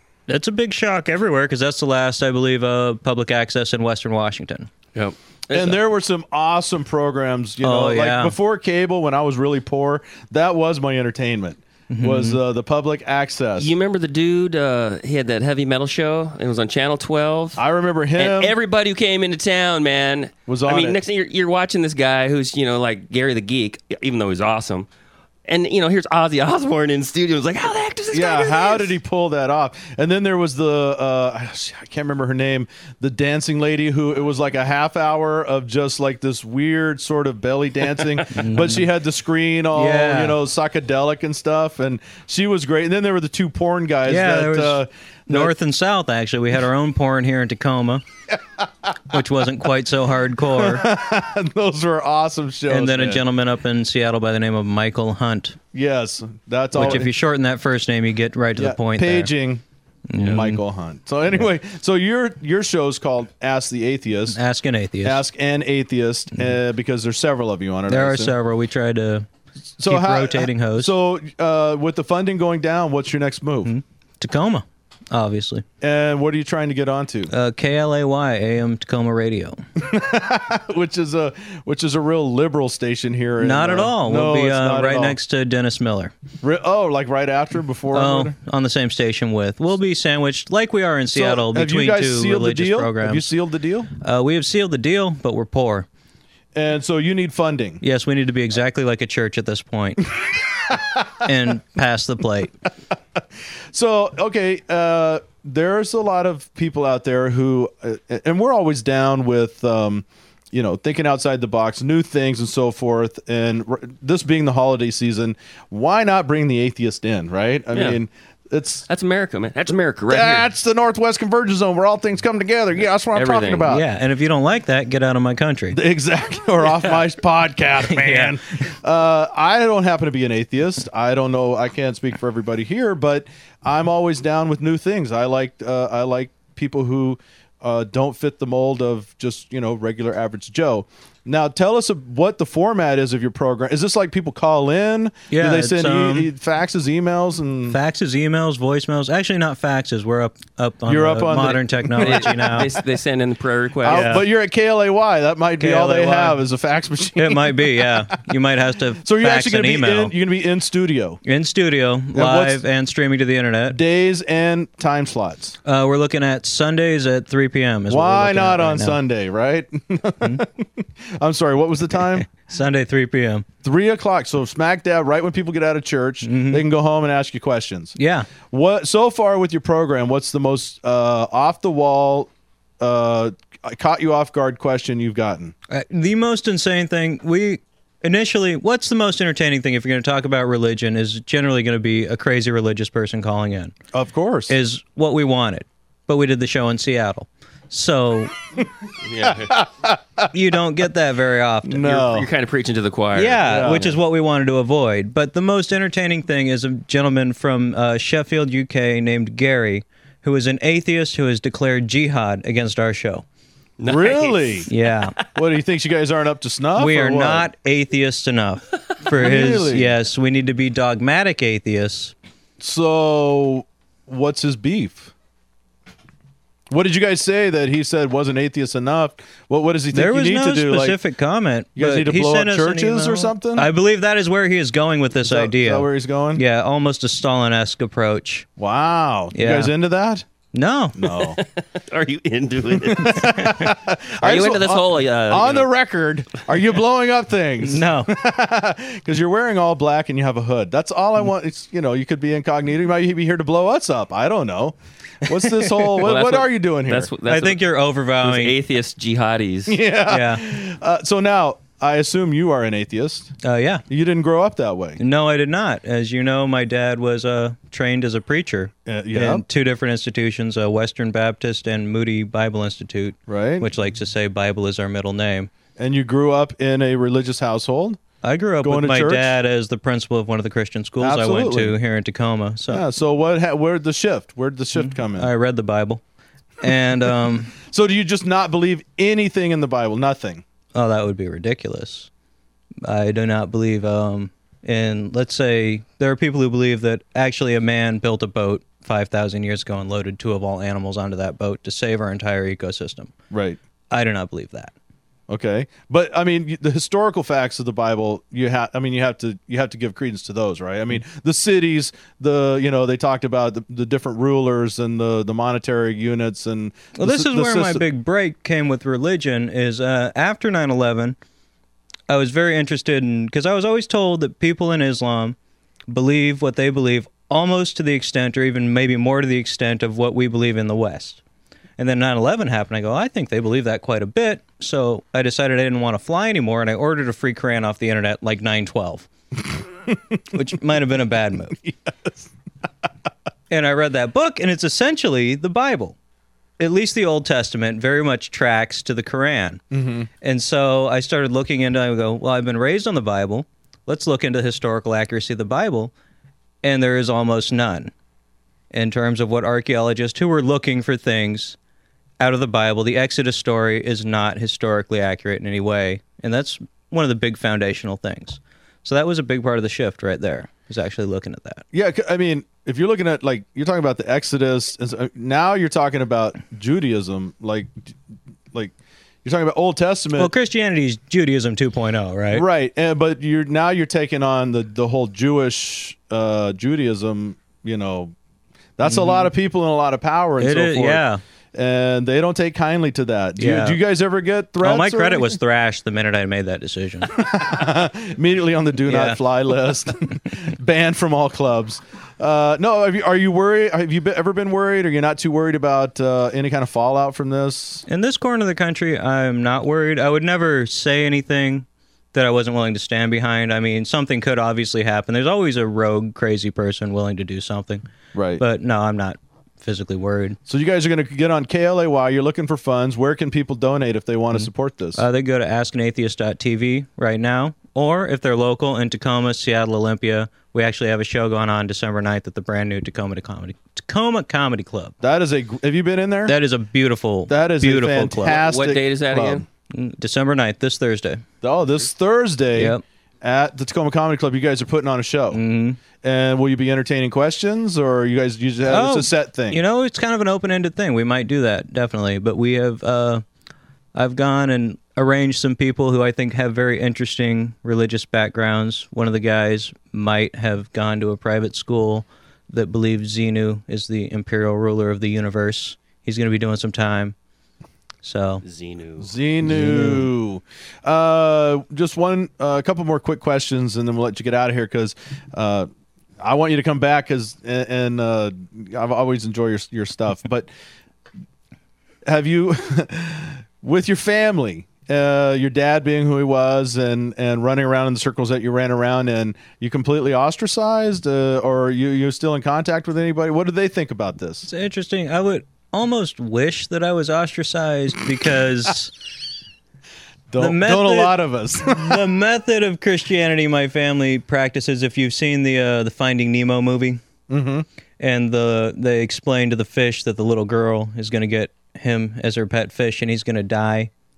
That's a big shock everywhere because that's the last, I believe, uh, public access in Western Washington. Yep. And there were some awesome programs, you know, Oh, yeah. like before cable when I was really poor, that was my entertainment. Was Mm-hmm. uh, the public access. You remember the dude? Uh, he had that heavy metal show. It was on Channel 12. I remember him. and everybody who came into town, man, Was I on mean, it. next thing you're, you're watching this guy who's you know like Gary the Geek, even though he's awesome. And you know, here's Ozzy Osbourne in studio. It's like, how the heck does this guy? yeah, do how this? did he pull that off? And then there was the uh, I can't remember her name, the dancing lady who it was like a half hour of just like this weird sort of belly dancing, but she had the screen all Yeah. you know psychedelic and stuff, and she was great. And then there were the two porn guys Yeah, that there was uh, North and South, actually. We had our own porn here in Tacoma, which wasn't quite so hardcore. that- uh, those were awesome shows. and then a man. gentleman up in Seattle by the name of Michael Hunt. Yes, that's all. Which, if you shorten that first name, you get right to Yeah, the point. there. Mm-hmm. Paging Michael Hunt. So anyway, so your your show's called Ask the Atheist. Ask, Ask an atheist. Mm-hmm. an atheist uh, because there's several of you on it. there I are assume. several. We tried to So keep rotating hosts. So uh, with the funding going down, what's your next move? Hmm. Tacoma, obviously. And what are you trying to get onto? Uh, KLAY AM Tacoma Radio. which is a which is a real liberal station here. in, Not at uh, all. No, we'll be it's not uh, at right all. next to Dennis Miller. Re- oh, like right after before. Oh, on the same station with. We'll be sandwiched like we are in So, Seattle have you between guys two sealed the religious deal? Have you programs. sealed the deal? uh, we have sealed the deal, but we're poor. And so you need funding. Yes, we need to be exactly like a church at this point and pass the plate. So okay, uh, there's a lot of people out there who, uh, and we're always down with, um, you know, thinking outside the box, new things and so forth. And r- this being the holiday season, why not bring the atheist in, right? I Yeah. mean, It's that's America, man. That's America, right here. That's the Northwest Convergence Zone where all things come together. Yeah, that's what I'm talking about. Yeah, and if you don't like that, get out of my country. Exactly. Or off my podcast, man. Uh, I don't happen to be an atheist. I don't know. I can't speak for everybody here, but I'm always down with new things. I like uh, I like people who uh, don't fit the mold of just you know regular average Joe. Now tell us what the format is of your program. Is this like people call in? Yeah, Do they it's, send um, e- e- faxes, emails, and Faxes, emails, voicemails. Actually, not faxes. We're up up on, You're the up on the- modern technology now. They, they send in prayer requests. Oh, But you're at KLAY. That might be all they KLAY. have is a fax machine. It might be, yeah. You might have to So you're fax actually going an to be email. in, you're going to be in studio in studio, what's- live, and streaming to the internet. days and time slots. Uh, we're looking at Sundays at 3 p.m. Is what we're Why looking at not right on now. Hmm? Sunday, right? I'm sorry. What was the time? Sunday 3 p.m. Three o'clock. So smack dab right when people get out of church, they can go home and ask you questions. Mm-hmm. Yeah. What so far with your program? What's the most uh, off the wall, uh, caught you off guard question you've gotten? Uh, the most insane thing we initially what's the most entertaining thing if you're going to talk about religion is generally going to be a crazy religious person calling in Of course. is what we wanted but we did the show in seattle so you don't get that very often You're, no. you're kind of preaching to the choir. yeah, Yeah. which is what we wanted to avoid. But the most entertaining thing is a gentleman from uh, Sheffield, UK, named Gary, who is an atheist who has declared jihad against our show. Really? Yeah, What do you think? You guys aren't up to snuff? we or are what? not atheists enough for his. Really? Yes, we need to be dogmatic atheists. So, what's his beef? What did you guys say that he said wasn't atheist enough? What What does he think There you was need no to do? Like, specific comment. You guys but need to he blow sent up us an churches or email. something? I believe that is where he is going with this is that- idea. Is that where he's going? yeah, almost a Stalin-esque approach. Wow. You Yeah. guys into that? No, No. Are you into it? Are you into this whole? Uh, On you know- the record, are you blowing up things? no. Because you're wearing all black and you have a hood. That's all I want. It's you know you could be incognito. You might be here to blow us up. I don't know. What's this whole? Well, what, that's what are you doing here? That's what that's I think what you're those overvaluing. atheist jihadis. yeah. uh, so now I assume you are an atheist. Uh, yeah. You didn't grow up that way. No, I did not. As you know, my dad was uh, trained as a preacher Uh, yeah. in two different institutions, uh, Western Baptist and Moody Bible Institute, Right. which likes to say Bible is our middle name. and you grew up in a religious household. I grew up Going with to my church? dad as the principal of one of the Christian schools I went to Absolutely. here in Tacoma. So Yeah. So what? Ha- where'd the shift? Where'd the shift come in? Hmm? I read the Bible. And um, So do you just not believe anything in the Bible? Nothing. oh, that would be ridiculous. I do not believe um, in, let's say, there are people who believe that actually a man built a boat 5,000 years ago and loaded two of all animals onto that boat to save our entire ecosystem. Right. I do not believe that. Okay. But I mean, y- the historical facts of the Bible, you have. I mean, you have to you have to give credence to those, right? I mean, the cities, the you know, they talked about the, the different rulers and the the monetary units and. Well, the this sy- is the where my system- big break came with religion. Is uh, after 9/11, I was very interested in because I was always told that people in Islam believe what they believe almost to the extent, or even maybe more to the extent, of what we believe in the West. And then 9/11 happened. I go, I think they believe that quite a bit. So I decided I didn't want to fly anymore, and I ordered a free Quran off the internet like 9/12, which might have been a bad move. and I read that book, and it's essentially the Bible at least the Old Testament very much tracks to the Quran. Mm-hmm. And so I started looking into I go, well, I've been raised on the Bible. Let's look into historical accuracy of the Bible. And there is almost none in terms of what archaeologists who were looking for things out of the Bible. The Exodus story is not historically accurate in any way. And that's one of the big foundational things. So that was a big part of the shift right there, is actually looking at that. Yeah, c- I mean, if you're looking at like you're talking about the Exodus, and so- now you're talking about Judaism, like, d- like you're talking about Old Testament. Well, Christianity is Judaism 2.0, right? right and, but you're now you're taking on the the whole jewish uh judaism you know that's a lot of people and a lot of power and Mm-hmm. It so is- forth yeah. and they don't take kindly to that do, Yeah. you, do you guys ever get threats Oh, my or credit was anything? thrashed the minute I made that decision. immediately on the do Yeah. not fly list banned from all clubs uh no have you, are you worried have you be, ever been worried are you not too worried about uh any kind of fallout from this In this corner of the country, I'm not worried. I would never say anything that I wasn't willing to stand behind. I mean, something could obviously happen. There's always a rogue, crazy person willing to do something. Right. But no, I'm not physically worried. So you guys are going to get on KLAY. You're looking for funds. Where can people donate if they want to support this? Uh, they go to askanatheist.tv right now, or if they're local in Tacoma, Seattle, Olympia, we actually have a show going on December 9th at the brand new Tacoma to Comedy Tacoma Comedy Club. that is a. gr- Have you been in there? That is a beautiful, That is a beautiful fantastic club. What date is that club. again? Mm, December 9th, this Thursday. oh, this Thursday Yep. at the Tacoma Comedy Club, you guys are putting on a show. Mm-hmm. And will you be entertaining questions, or you guys you just have uh, it's a set thing? Oh, You know, it's kind of an open-ended thing. We might do that definitely, but we have uh, I've gone and arranged some people who I think have very interesting religious backgrounds. One of the guys might have gone to a private school that believed Xenu is the imperial ruler of the universe. He's going to be doing some time. So Xenu. Xenu. Uh, just one, a couple more quick questions, and then we'll let you get out of here because uh, I want you to come back because and, and uh, I've always enjoy your your stuff. But have you with your family? Uh, your dad being who he was, and and running around in the circles that you ran around in, you completely ostracized, uh, or you you're still in contact with anybody? What do they think about this? It's interesting. I would almost wish that I was ostracized because Don't, don't a lot of us. the method of Christianity my family practices. If you've seen the uh, the Finding Nemo movie, mm-hmm. and the they explain to the fish that the little girl is going to get him as her pet fish, and he's going to die